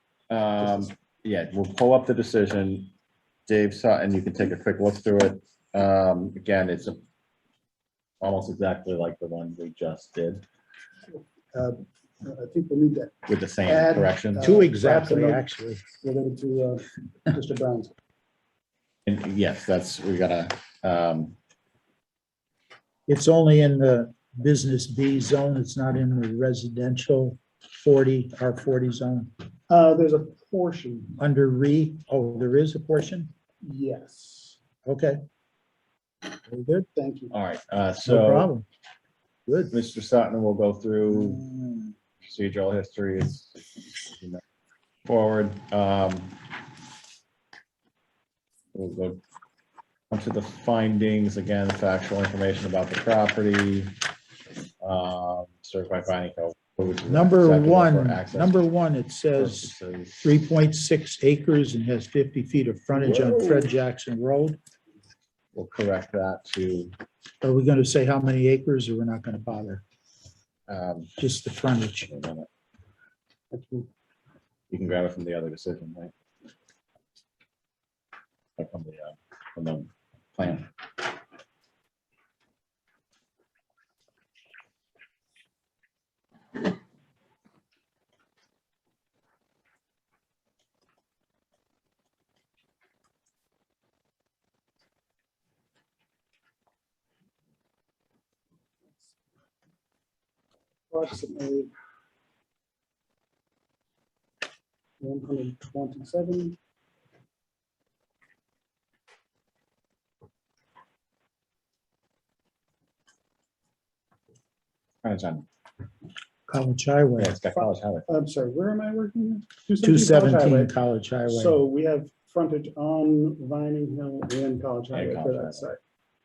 um, yeah, we'll pull up the decision. Dave Sutton, you can take a quick look through it. Um, again, it's a- almost exactly like the one we just did Uh, I think we need that with the same Add, correction. uh, Two exactly, Absolutely. actually. related to uh, Mr. Brown's. And yes, that's, we gotta, um, It's only in the business B zone. It's not in the residential forty, R forty zone. Uh, There's a portion, Under re, oh, there is a portion? yes. Okay. Very good. Thank you. all right, uh, No so problem. Good. Mr. Sutton will go through procedural history is you know, forward. um, We'll go on to the findings, again, factual information about the property. um, Certified finding. of- Number acceptable for one, access number one, it says purposes. three point six acres and has fifty feet of frontage on Fred Jackson Road. We'll correct that to, Are we gonna say how many acres or we're not gonna bother? um, Just the frontage. wait a minute, That's cool. you can grab it from the other decision, right? Or From the, uh, from the plan. Approximately 127. Alright, John. College Oh, Yeah, Highway, it's got college highway. I'm sorry, where am I working? here? two 217 College Highway. seventeen College Highway. So we have frontage on Vining Hill and College And Highway for College Highway. that site.